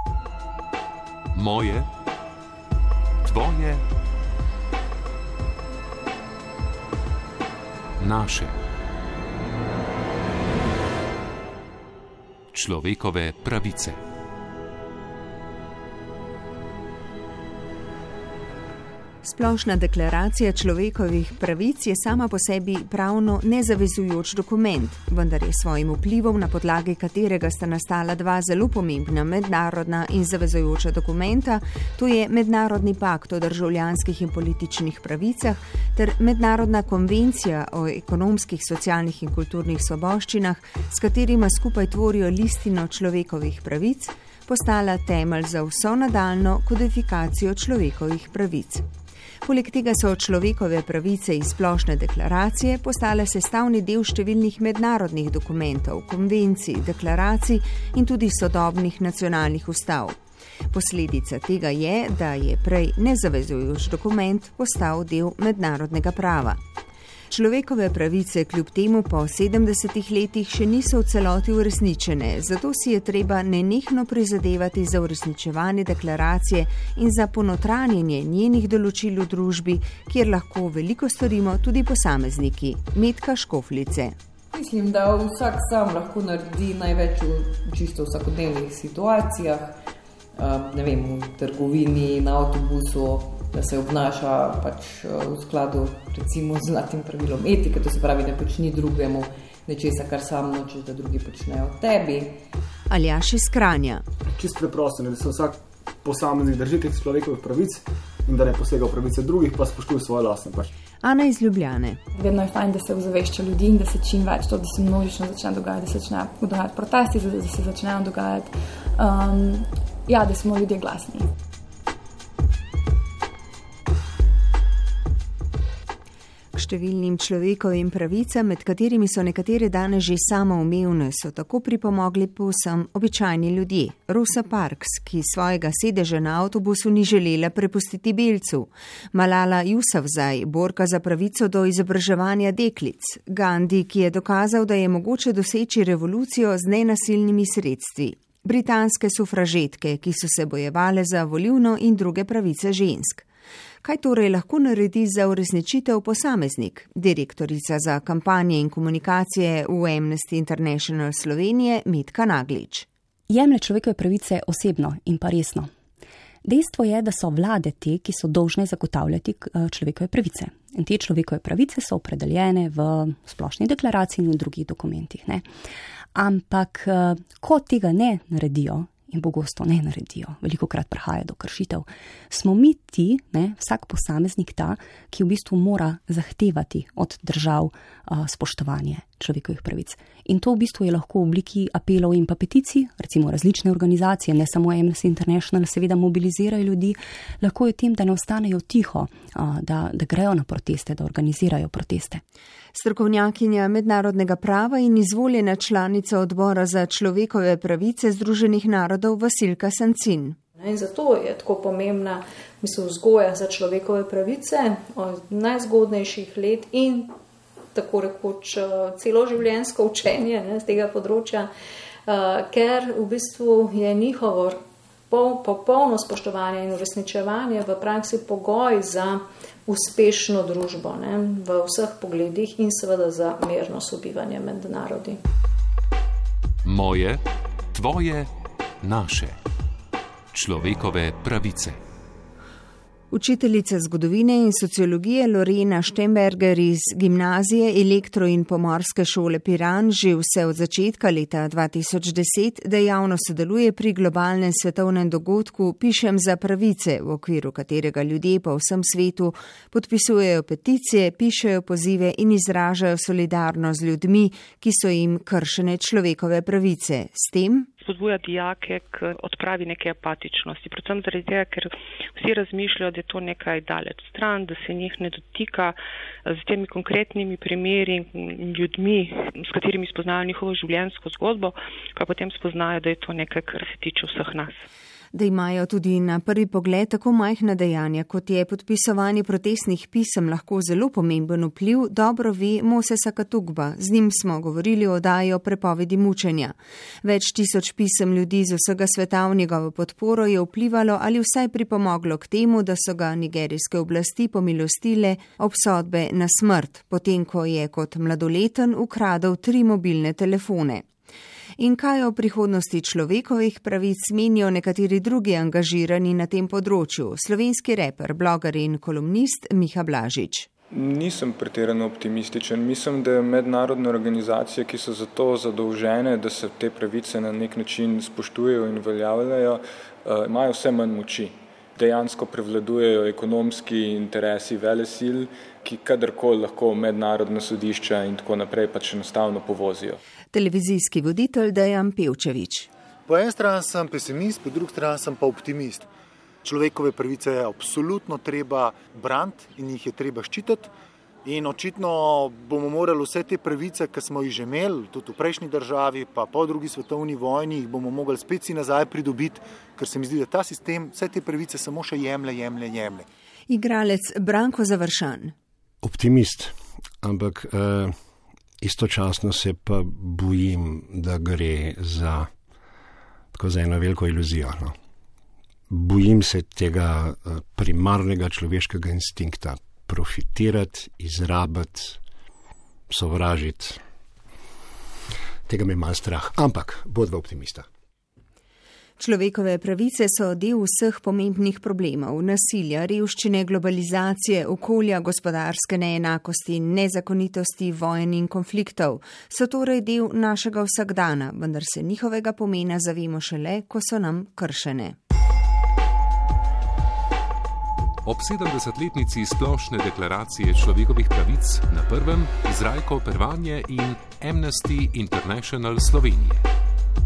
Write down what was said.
Moje, tvoje. Naše. Človekove pravice. Splošna deklaracija človekovih pravic je sama po sebi pravno nezavezujoč dokument, vendar je svojim vplivom, na podlagi katerega sta nastala dva zelo pomembna mednarodna in zavezujoča dokumenta, to je Mednarodni pakt o državljanskih in političnih pravicah ter Mednarodna konvencija o ekonomskih, socialnih in kulturnih svoboščinah, s katerima skupaj tvorijo listino človekovih pravic, postala temelj za vso nadaljno kodifikacijo človekovih pravic. Poleg tega so človekove pravice iz splošne deklaracije postale sestavni del številnih mednarodnih dokumentov, konvencij, deklaracij in tudi sodobnih nacionalnih ustav. Posledica tega je, da je prej nezavezujoč dokument postal del mednarodnega prava. Človekove pravice kljub temu po 70 letih še niso v celoti uresničene, zato si je treba nenehno prizadevati za uresničevanje deklaracije in za ponotranjenje njenih določil v družbi, kjer lahko veliko storimo tudi posamezniki. Metka Škoflice. Mislim, da vsak sam lahko naredi največ v čisto vsakodnevnih situacijah, ne vem, v trgovini, na avtobusu, da se obnaša pač eh, v skladu recimo, z zlatim pravilom etike, to se pravi, ne počni drugemu nečesa, kar sam nočeš, da drugi počnejo tebi. Ali ja še skranja? Čisto preprosto, da se vsak posameznik drži teh človekovih pravic in da ne posega v pravice drugih, pa spoštuje svoje lastne. Pač. Ana iz Ljubljane. Vedno je fajn, da se ozavešča ljudi in da se čim več to, da se množično začne dogajati, da se začnejo dogajati protesti, da se začnejo dogajati, um, ja, da smo ljudje glasni. Številnim človekovim pravicam, med katerimi so nekatere danes že samoumevne, so tako pripomogli povsem običajni ljudje. Rosa Parks, ki svojega sedeža na avtobusu ni želela prepustiti belcu, Malala Jusafzaj, borka za pravico do izobraževanja deklic, Gandhi, ki je dokazal, da je mogoče doseči revolucijo z nenasilnimi sredstvi. Britanske sufražetke, ki so se bojevale za volivno in druge pravice žensk. Kaj torej lahko naredi za uresničitev posameznik? Direktorica za kampanje in komunikacije v Amnesty International Slovenije Mitka Naglič. Jemlje človekove pravice osebno in pa resno. Dejstvo je, da so vlade te, ki so dolžne zagotavljati eh, človekove pravice. In te človekove pravice so opredeljene v splošni deklaraciji in v drugih dokumentih. Ne? Ampak, eh, ko tega ne naredijo, in pogosto ne naredijo, veliko krat prihaja do kršitev, smo mi ti, ne, vsak posameznik ta, ki v bistvu mora zahtevati od držav a, spoštovanje človekovih pravic. In to v bistvu je lahko v obliki apelov in pa peticij, recimo različne organizacije, ne samo Amnesty International, seveda mobilizirajo ljudi, lahko je tem, da ne ostanejo tiho, da, da grejo na proteste, da organizirajo proteste. Strokovnjakinja mednarodnega prava in izvoljena članica odbora za človekove pravice Združenih narodov Vasilka Sancin. In zato je tako pomembna mislim, vzgoja za človekove pravice od najzgodnejših let in tako rekoč eh, celo življenjsko učenje ne, z tega področja, uh, ker v bistvu je njihovo popolno spoštovanje in uresničevanje v praksi pogoj za uspešno družbo ne, v vseh pogledih in seveda za mirno sobivanje med narodi. Moje, tvoje, naše človekove pravice. Učiteljica zgodovine in sociologije Lorena Štemberger iz gimnazije Elektro in pomorske šole Piran že vse od začetka leta 2010 dejavno sodeluje pri globalnem svetovnem dogodku Pišem za pravice, v okviru katerega ljudje po vsem svetu podpisujejo peticije, pišejo pozive in izražajo solidarnost z ljudmi, ki so jim kršene človekove pravice. S tem spodbuja dijake k odpravi neke apatičnosti. Predvsem zaradi tega, ker vsi razmišljajo, da je to nekaj daleč stran, da se njih ne dotika z temi konkretnimi primeri in ljudmi, s katerimi spoznajo njihovo življenjsko zgodbo, pa potem spoznajo, da je to nekaj, kar se tiče vseh nas da imajo tudi na prvi pogled tako majhna dejanja, kot je podpisovanje protestnih pisem, lahko zelo pomemben vpliv, dobro ve Mosesa Katugba. Z njim smo govorili o daji o prepovedi mučenja. Več tisoč pisem ljudi z vsega sveta v njegovo podporo je vplivalo ali vsaj pripomoglo k temu, da so ga nigerijske oblasti pomilostile obsodbe na smrt, potem ko je kot mladoleten ukradel tri mobilne telefone in kaj o prihodnosti človekovih pravic menijo nekateri drugi angažirani na tem področju, slovenski reper, bloger in kolumnist Miha Blažič. Nisem pretirano optimističen. Mislim, da mednarodne organizacije, ki so za to zadolžene, da se te pravice na nek način spoštujejo in uveljavljajo, eh, imajo vse manj moči dejansko prevladujejo ekonomski interesi vele sil, ki kadarkoli lahko mednarodno sodišče in tako naprej pač enostavno povozijo. Televizijski voditelj Dejan Pevčevič. Po eni strani sem pesimist, po drugi strani sem pa optimist. Človekove pravice je absolutno treba braniti in jih je treba ščititi. In očitno bomo morali vse te pravice, ki smo jih že imeli, tudi v prejšnji državi, pa po drugi svetovni vojni, jih bomo mogli spet si nazaj pridobiti, ker se mi zdi, da ta sistem vse te pravice samo še jemlje, jemlje, jemlje. Igralec Branko Završan. Optimist, ampak uh, istočasno se pa bojim, da gre za, za eno veliko iluzijo. No. Bojim se tega uh, primarnega človeškega instinkta, profitirati, izrabiti, sovražiti. Tega me ima strah, ampak bodva optimista. Človekove pravice so del vseh pomembnih problemov: nasilja, revščine, globalizacije, okolja, gospodarske neenakosti, nezakonitosti, vojen in konfliktov. So torej del našega vsakdana, vendar se njihovega pomena zavemo šele, ko so nam kršene. Ob 70-letnici splošne deklaracije človekovih pravic na prvem Izraelko Pervanje in Amnesty International Slovenije.